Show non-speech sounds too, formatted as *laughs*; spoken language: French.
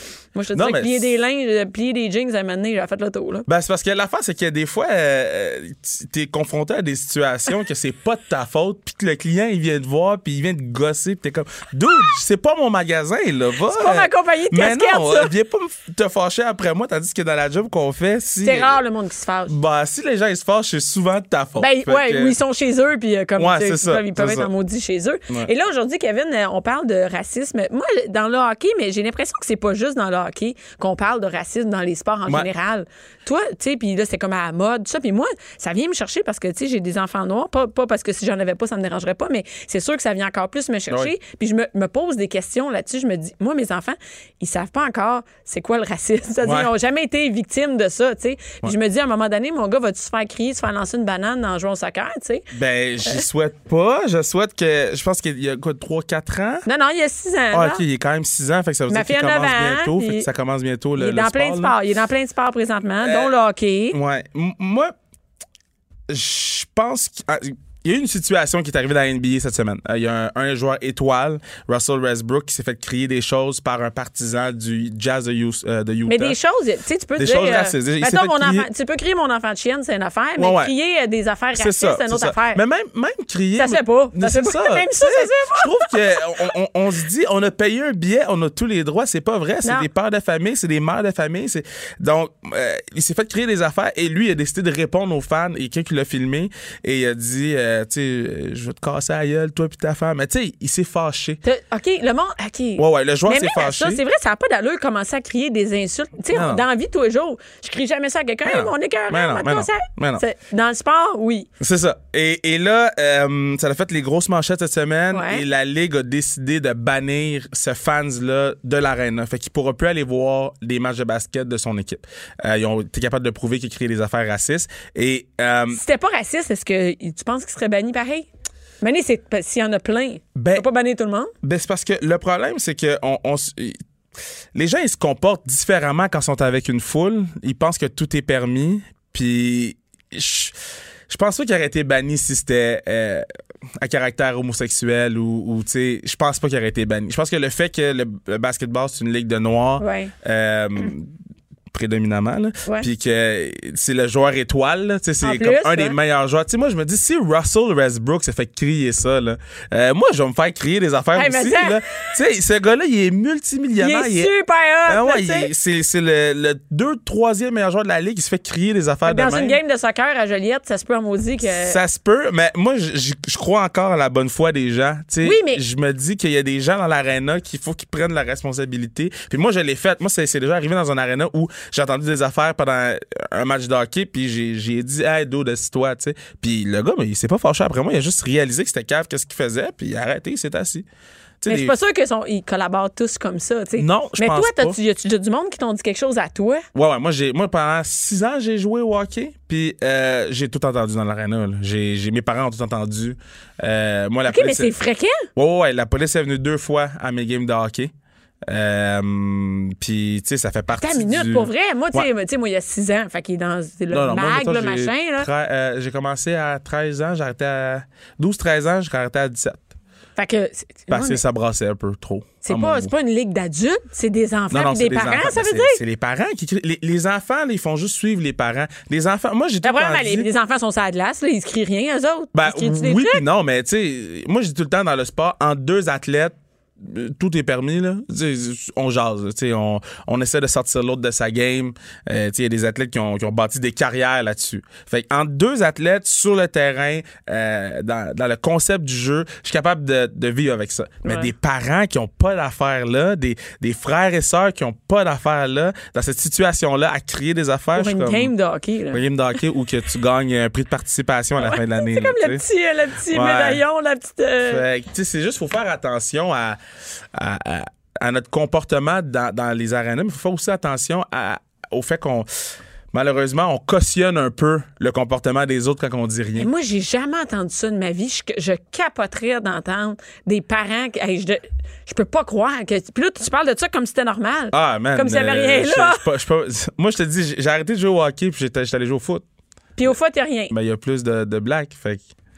moi, je te Non, dirais que mais plier des c'est- linges, euh, plier des jeans, à un moment donné, j'ai fait le tour, là. Ben, c'est parce que l'affaire, c'est que des fois, euh, tu- t'es confronté à des situations que c'est pas de ta faute, puis que le client, il vient te voir, puis il vient te gosser, puis t'es comme, dude, c'est pas mon magasin, là, va. C'est pas ma compagnie de Mais casquettes, non, ça. euh, viens pas me- te fâcher après moi, tandis que dans la job qu'on fait, si. C'est rare le monde qui se fâche. Ben, si les gens, ils se fâchent, c'est souvent de ta faute. Ben, Fait ouais, que- où ils sont chez eux, puis euh, comme Ouais, tu sais, c'est ils ça, peuvent, ils peuvent c'est être ça. en maudit chez eux. Ouais. Et là, aujourd'hui, Kevin, euh, on parle de racisme. Moi, dans le hockey, mais j'ai l'impression que c'est pas juste dans le hockey qu'on parle de racisme dans les sports en Ouais. général. Toi, tu sais, puis là, c'est comme à la mode, tout ça. Puis moi, ça vient me chercher parce que, tu sais, j'ai des enfants noirs. Pas, pas parce que si j'en avais pas, ça me dérangerait pas, mais c'est sûr que ça vient encore plus me chercher. Ouais. Puis je me, me pose des questions là-dessus. Je me dis, moi, mes enfants, ils savent pas encore c'est quoi le racisme. C'est-à-dire, Ouais. ils ont jamais été victimes de ça, tu sais. Puis je me dis, à un moment donné, mon gars, va-tu se faire crier, se faire lancer une banane en jouant au soccer, tu sais? Ben, j'y souhaite pas. Je souhaite que. Je pense qu'il y a quoi, 3-4 ans? Non, non, il y a six ans. Ah, là. ok, il est quand même 6 ans, fait que ça veut Ma dire qu'il fille a commence neuf ans, bientôt. Fait puis que ça commence bientôt le. il est le dans plein de sport, là. Euh, sports. Il est dans plein de sports présentement, dont le hockey. Ouais. M- moi, je pense qu'il ah, y a eu une situation qui est arrivée dans la NBA cette semaine. Euh, Il y a un, un joueur étoile, Russell Westbrook, qui s'est fait crier des choses par un partisan du Jazz de, Us- euh, de Utah. Mais des choses, tu sais, tu peux Des dire. euh, choses racistes. Il s'est mettons, fait mon crier- enfant, tu peux crier mon enfant de chienne, c'est une affaire, mais Ouais, ouais. crier euh, des affaires racistes, c'est une autre ça. affaire. Mais même, même crier. Ça se fait pas. Mais Ça c'est se fait pas. Même tu ça, ça sais, Je trouve qu'on on, on se dit, on a payé un billet, on a tous les droits. C'est pas vrai. C'est Non. des pères de famille, c'est des mères de famille. c'est- Donc, euh, il s'est fait créer des affaires et lui, il a décidé de répondre aux fans. Il y a quelqu'un qui l'a filmé et il a dit, euh, tu sais, euh, je vais te casser la gueule, toi puis ta femme. Mais tu sais, il s'est fâché. T'as- OK, le monde. OK. Ouais, ouais, le joueur mais s'est même à fâché. ça, C'est vrai, ça n'a pas d'allure de commencer à crier des insultes. Tu sais, Non. dans la vie de tous les jours, je crie jamais ça à quelqu'un. Mais Hey, non. mon écœur, Mais non, mon mais non, concert. mais non. C'est- Dans le sport, oui. C'est ça. Et, et là, euh, ça a fait les grosses manchettes cette semaine Ouais. et la Ligue a décidé de bannir ce fans-là de l'aréna. Fait qu'il pourra plus aller voir des matchs de basket de son équipe. Euh, ils ont été capables de prouver qu'ils créent des affaires racistes. Et euh, Si c'était pas raciste, est-ce que tu penses qu'il serait banni pareil? Banni, c'est parce- s'il y en a plein. Ben- tu peux pas bannir tout le monde. ben, c'est parce que le problème, c'est que on, on s- les gens, ils se comportent différemment quand ils sont avec une foule. Ils pensent que tout est permis. Puis, je, je pense pas qu'il aurait été banni si c'était euh, à caractère homosexuel ou, ou, tu sais, je pense pas qu'il aurait été banni. Je pense que le fait que le, le basketball, c'est une ligue de noirs, Ouais. euh, prédominamment, là, Ouais. puis que c'est le joueur étoile, là, tu sais, En c'est plus, comme un des ouais. meilleurs joueurs. Tu sais, moi, je me dis, si Russell Westbrook s'est fait crier ça, là, euh, moi, je vais me faire crier des affaires Hey, mais aussi. ça- là. Tu sais, ce gars-là, il est Il multimillionnaire. est super hot. Ah là, ouais, tu il sais. est- c'est c'est le, le deux, troisième meilleur joueur de la ligue. Il se fait crier des affaires de Dans même. une game de soccer à Joliette, ça se peut en maudit que. Ça se peut, mais moi, je- je je crois encore à la bonne foi des gens. tu sais. Oui, mais- Je me dis qu'il y a des gens dans l'aréna qu'il faut qu'ils prennent la responsabilité. Puis moi, je l'ai fait. Moi, c'est c'est déjà arrivé dans un aréna où j'ai entendu des affaires pendant un match de hockey, puis j'ai- j'ai dit « Hey, dos de toi », tu sais. Puis le gars, ben, il s'est pas fâché après moi. Il a juste réalisé que c'était cave, qu'est-ce qu'il faisait, puis il a arrêté, il s'est assis. Tu sais, mais je des- suis pas sûre qu'ils sont... ils collaborent tous comme ça. tu sais. Non, je Mais pense toi, pas. t'as-tu- y a-tu déjà du monde qui t'ont dit quelque chose à toi? Ouais, ouais, moi, j'ai, moi pendant six ans, j'ai joué au hockey, puis euh, j'ai tout entendu dans l'aréna. là. J'ai, j'ai- mes parents ont tout entendu. Euh, moi, la OK, mais police- c'est fréquent. Ouais, ouais, ouais, la police est venue deux fois à mes games de hockey. Euh, puis, tu sais, ça fait partie. Ta minute, du- pour vrai. Moi, tu sais, Ouais. moi, tu sais, moi, il y a six ans. Fait qu'il est dans c'est le Non, non, moi, mag, mettons, le j'ai machin. Là. tre- euh, j'ai commencé à 13 ans, j'ai arrêté à 12-13 ans, j'ai arrêté à 17. Fait que. c'est- Parce non, que mais ça brassait un peu trop. à C'est mon pas, goût. c'est pas une ligue d'adultes, c'est des enfants et des, c'est parents, enfants. ça Ben, veut c'est- dire. C'est les parents qui crient. Les, les enfants, là, ils font juste suivre les parents. Les enfants, moi, j'ai tout Le problème, entendu- les, les enfants sont sur la glace, là, ils se crient rien, eux autres. Ben, ils se crient-tu des oui, trucs? puis non, mais tu sais, moi, j'ai tout le temps dans le sport, en deux athlètes, euh, tout est permis, là. Tu sais, On jase, là. tu sais, on, on essaie de sortir l'autre de sa game. Euh, tu sais, il y a des athlètes qui ont, qui ont bâti des carrières là-dessus. Fait en deux athlètes sur le terrain, euh, dans, dans le concept du jeu, je suis capable de, de vivre avec ça. Mais Ouais. des parents qui ont pas d'affaires là, des, des frères et sœurs qui ont pas d'affaires là, dans cette situation-là, à créer des affaires. Pour je suis une comme- game de hockey, là. un game de hockey ou que tu gagnes un prix de participation à la fin de l'année. C'est là, comme le tu sais. petit, euh, le petit Ouais. médaillon, la petite. euh, Fait que, tu sais, c'est juste, faut faire attention à, à, à- à notre comportement dans, dans les arénas, mais faut faire aussi attention à- au fait qu'on, malheureusement, on cautionne un peu le comportement des autres quand on dit rien. Mais moi, j'ai jamais entendu ça de ma vie. Je, je capoterais d'entendre des parents. qui- hey, je, de- je peux pas croire. Que, puis là, tu parles de ça comme si c'était normal. Ah, man. Comme s'il n'y avait euh, rien je- là. je- je- je- *laughs* moi, je te dis, j'ai- j'ai arrêté de jouer au hockey puis j'étais j'étais allé jouer au foot. Puis au foot, il n'y a rien. Mais il y a plus de, de blagues. Fait que